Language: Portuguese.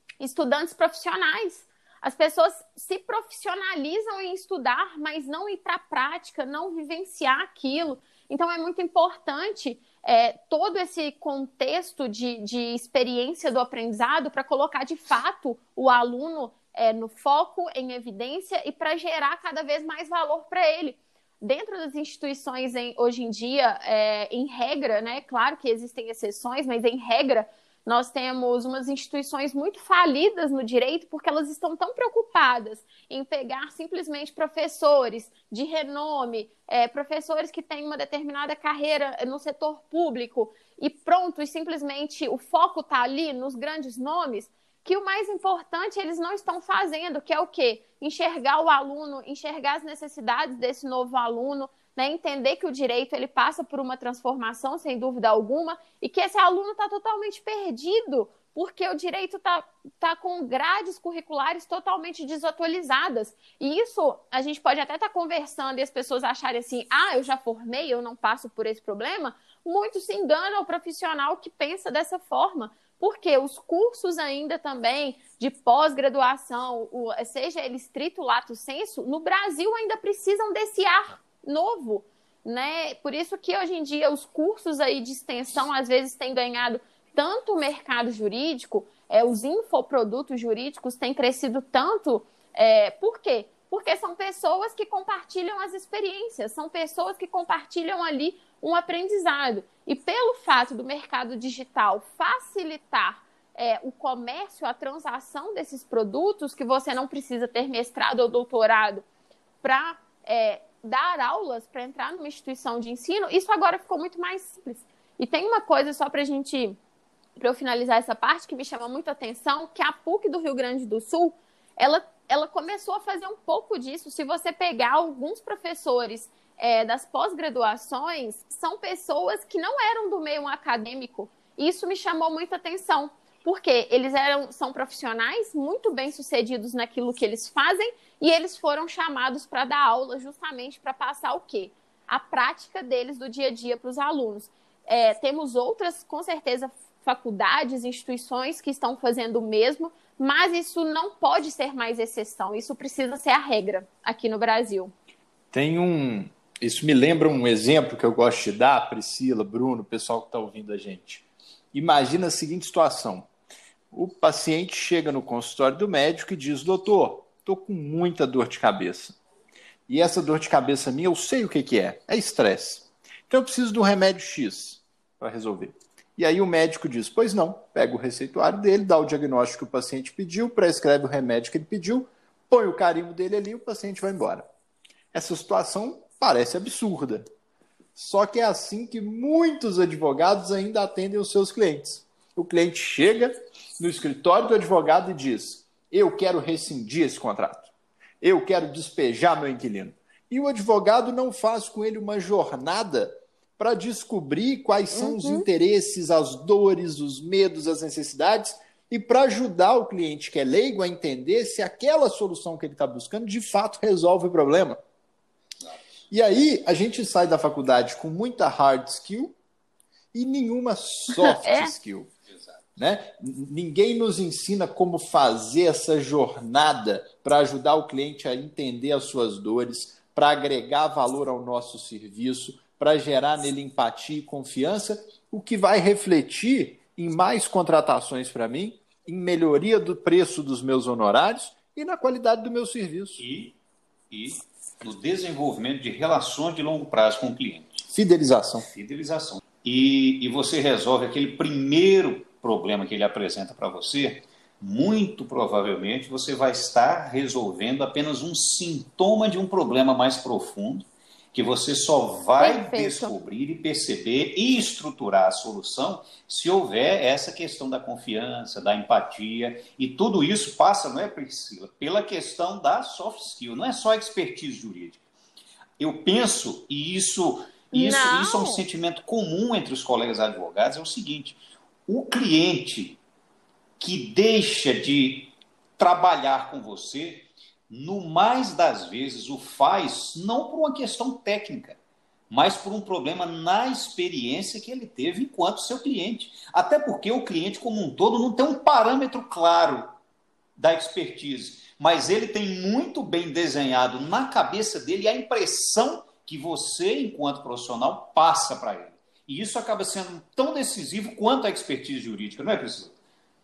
estudantes profissionais. As pessoas se profissionalizam em estudar, mas não ir para a prática, não vivenciar aquilo. Então, é muito importante é, todo esse contexto de, de experiência do aprendizado para colocar de fato o aluno é, no foco, em evidência e para gerar cada vez mais valor para ele dentro das instituições em, hoje em dia, é, em regra, né? Claro que existem exceções, mas em regra, nós temos umas instituições muito falidas no direito porque elas estão tão preocupadas em pegar simplesmente professores de renome, é, professores que têm uma determinada carreira no setor público e pronto, e simplesmente o foco está ali nos grandes nomes que o mais importante eles não estão fazendo, que é o quê? Enxergar o aluno, enxergar as necessidades desse novo aluno, né? entender que o direito ele passa por uma transformação, sem dúvida alguma, e que esse aluno está totalmente perdido, porque o direito está tá com grades curriculares totalmente desatualizadas. E isso a gente pode até estar tá conversando e as pessoas acharem assim: ah, eu já formei, eu não passo por esse problema. Muito se engana o profissional que pensa dessa forma porque os cursos ainda também de pós-graduação, seja ele estrito lato senso, no Brasil ainda precisam desse ar novo, né? Por isso que hoje em dia os cursos aí de extensão às vezes têm ganhado tanto o mercado jurídico, é, os infoprodutos jurídicos têm crescido tanto. É, por quê? Porque são pessoas que compartilham as experiências, são pessoas que compartilham ali um aprendizado. E pelo fato do mercado digital facilitar é, o comércio, a transação desses produtos, que você não precisa ter mestrado ou doutorado para é, dar aulas, para entrar numa instituição de ensino, isso agora ficou muito mais simples. E tem uma coisa só para a gente, para eu finalizar essa parte, que me chama muito atenção, que a PUC do Rio Grande do Sul, ela, ela começou a fazer um pouco disso. Se você pegar alguns professores é, das pós-graduações são pessoas que não eram do meio acadêmico. Isso me chamou muita atenção, porque eles eram, são profissionais muito bem sucedidos naquilo que eles fazem e eles foram chamados para dar aula justamente para passar o quê? A prática deles do dia a dia para os alunos. É, temos outras, com certeza, faculdades, instituições que estão fazendo o mesmo, mas isso não pode ser mais exceção, isso precisa ser a regra aqui no Brasil. Tem um, isso me lembra um exemplo que eu gosto de dar, Priscila, Bruno, pessoal que está ouvindo a gente. Imagina a seguinte situação: o paciente chega no consultório do médico e diz: Doutor, estou com muita dor de cabeça. E essa dor de cabeça minha, eu sei o que, que é: é estresse. Então eu preciso de um remédio X para resolver. E aí o médico diz: Pois não, pega o receituário dele, dá o diagnóstico que o paciente pediu, prescreve o remédio que ele pediu, põe o carimbo dele ali e o paciente vai embora. Essa situação Parece absurda. Só que é assim que muitos advogados ainda atendem os seus clientes. O cliente chega no escritório do advogado e diz: Eu quero rescindir esse contrato. Eu quero despejar meu inquilino. E o advogado não faz com ele uma jornada para descobrir quais são uhum. os interesses, as dores, os medos, as necessidades e para ajudar o cliente que é leigo a entender se aquela solução que ele está buscando de fato resolve o problema. E aí a gente sai da faculdade com muita hard skill e nenhuma soft é? skill. Né? Ninguém nos ensina como fazer essa jornada para ajudar o cliente a entender as suas dores, para agregar valor ao nosso serviço, para gerar nele empatia e confiança, o que vai refletir em mais contratações para mim, em melhoria do preço dos meus honorários e na qualidade do meu serviço. E, e no desenvolvimento de relações de longo prazo com o cliente. Fidelização. Fidelização. E, e você resolve aquele primeiro problema que ele apresenta para você, muito provavelmente você vai estar resolvendo apenas um sintoma de um problema mais profundo que você só vai Perfeito. descobrir e perceber e estruturar a solução se houver essa questão da confiança, da empatia, e tudo isso passa, não é, Priscila, pela questão da soft skill, não é só expertise jurídica. Eu penso, e isso, isso, isso é um sentimento comum entre os colegas advogados, é o seguinte: o cliente que deixa de trabalhar com você no mais das vezes, o faz não por uma questão técnica, mas por um problema na experiência que ele teve enquanto seu cliente. Até porque o cliente, como um todo, não tem um parâmetro claro da expertise, mas ele tem muito bem desenhado na cabeça dele a impressão que você, enquanto profissional, passa para ele. E isso acaba sendo tão decisivo quanto a expertise jurídica, não é, Priscila?